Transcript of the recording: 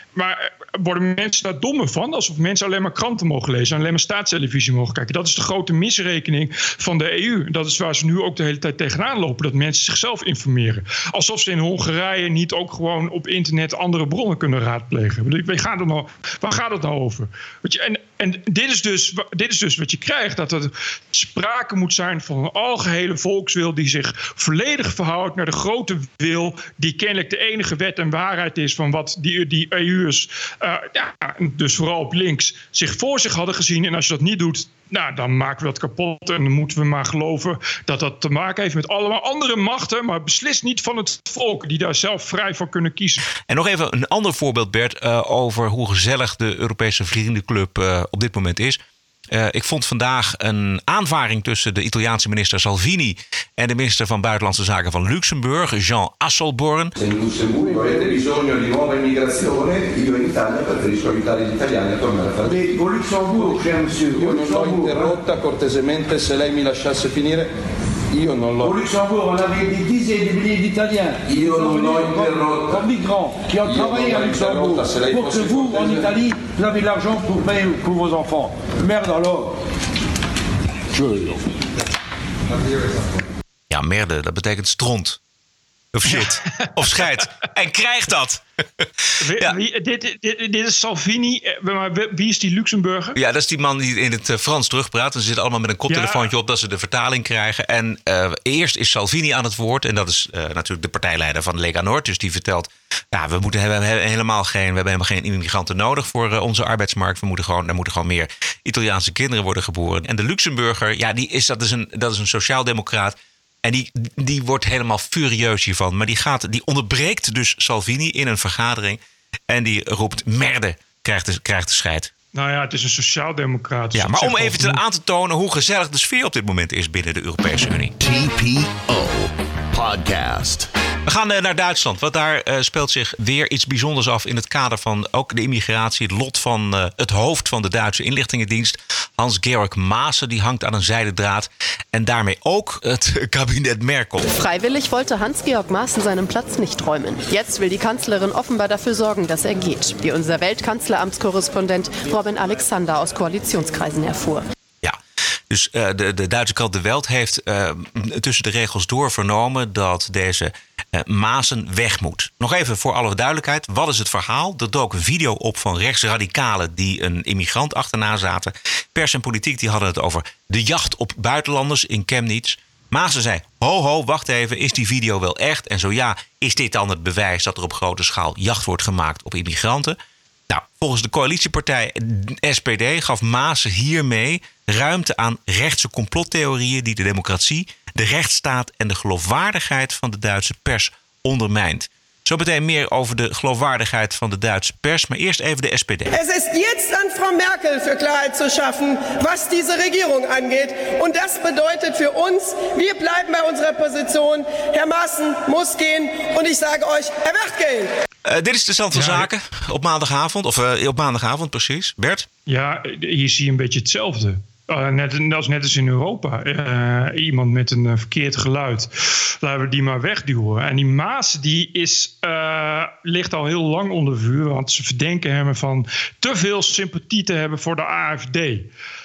Maar worden mensen daar dommer van? Alsof mensen alleen maar kranten mogen lezen en alleen maar staatstelevisie mogen kijken. Dat is de grote misrekening van de EU. Dat is waar ze nu ook de hele tijd tegenaan lopen. Dat mensen zichzelf informeren. Alsof ze in Hongarije niet ook gewoon op internet andere bronnen kunnen raadplegen. Waar gaat het nou, waar gaat het nou over? En, en dit, is dus, dit is dus wat je krijgt. Dat er sprake moet zijn van een algehele volkswil die zich volledig verhoudt naar de grote wil. Die kennelijk de enige wet en waarheid is van wat die, die EU'ers uh, ja, dus vooral op links, zich voor zich hadden gezien. En als je dat niet doet, nou, dan maken we dat kapot. En dan moeten we maar geloven dat dat te maken heeft met allemaal andere machten. Maar beslist niet van het volk, die daar zelf vrij voor kunnen kiezen. En nog even een ander voorbeeld, Bert, uh, over hoe gezellig de Europese Vriendenclub uh, op dit moment is. Uh, ik vond vandaag een aanvaring tussen de Italiaanse minister Salvini en de minister van Buitenlandse Zaken van Luxemburg, Jean Asselborn. In Lussemburgo avete bisogno di nuova immigrazione, io in Italia preferisco aiutare gli italiani a tornare a fare. Con Luxemburgo, cher monsieur, io non l'ho interrotta cortesemente, se lei mi lasciasse finire. Io non l'ho. Au Luxembourg, on avait des dizaines de milliers d'Italiens. Io non l'ho interrotta. Comme migrants qui ont travaillé à Luxembourg. Pour que vous, en Italie, vous avez l'argent pour payer pour vos enfants. Merde alors. Ja, merde, dat betekent stront. Of shit. of scheid. En krijgt dat. ja. wie, dit, dit, dit, is Salvini. Eh, maar wie is die Luxemburger? Ja, dat is die man die in het eh, Frans terugpraat. En ze zitten allemaal met een koptelefoontje op dat ze de vertaling krijgen. En uh, eerst is Salvini aan het woord. En dat is uh, natuurlijk de partijleider van Lega Noord. Dus die vertelt. Ja, we moeten hebben helemaal geen. We hebben helemaal geen immigranten nodig voor uh, onze arbeidsmarkt. We moeten gewoon, er moeten gewoon meer Italiaanse kinderen worden geboren. En de Luxemburger, ja, die is, dat is een, dat is een sociaaldemocraat. En die, die wordt helemaal furieus hiervan. Maar die, gaat, die onderbreekt dus Salvini in een vergadering. En die roept merde, krijgt de, krijgt de scheid. Nou ja, het is een sociaaldemocraat. Ja, maar om even te aan te tonen hoe gezellig de sfeer op dit moment is binnen de Europese Unie. TPO Podcast. We gaan uh, naar Duitsland, want daar uh, speelt zich weer iets bijzonders af in het kader van ook de immigratie. Het lot van uh, het hoofd van de Duitse inlichtingendienst, Hans-Georg Maassen, die hangt aan een zijden draad. En daarmee ook het kabinet Merkel. Freiwillig wollte Hans-Georg Maaßen seinen Platz nicht räumen. Jetzt will die Kanzlerin offenbar dafür sorgen, dass er geht, wie unser Weltkanzleramtskorrespondent Robin Alexander aus Koalitionskreisen erfuhr. Dus uh, de, de Duitse krant De Welt heeft uh, tussen de regels door vernomen dat deze uh, Maasen weg moet. Nog even voor alle duidelijkheid: wat is het verhaal? Er dook een video op van rechtsradicalen die een immigrant achterna zaten. Pers en politiek die hadden het over de jacht op buitenlanders in Chemnitz. Maasen zei: Ho, ho, wacht even, is die video wel echt? En zo ja, is dit dan het bewijs dat er op grote schaal jacht wordt gemaakt op immigranten? Nou, volgens de coalitiepartij SPD gaf Maasen hiermee ruimte aan rechtse complottheorieën die de democratie, de rechtsstaat en de geloofwaardigheid van de Duitse pers ondermijnt. Zo meteen meer over de geloofwaardigheid van de Duitse pers, maar eerst even de SPD. Es ist jetzt an Frau Merkel für Klarheit zu schaffen, was diese Regierung angeht. Und das bedeutet für uns, wir bleiben bei unserer Position. Herr Maaßen muss gehen und ich sage euch, er wird gehen. Uh, dit is de stand van ja, zaken op maandagavond, of uh, op maandagavond precies. Bert? Ja, hier zie je een beetje hetzelfde. Uh, net, als net als in Europa. Uh, iemand met een uh, verkeerd geluid. Laten we die maar wegduwen. En die Maas die is, ligt al heel lang onder vuur. Want ze verdenken hem van te veel sympathie te hebben voor de AFD.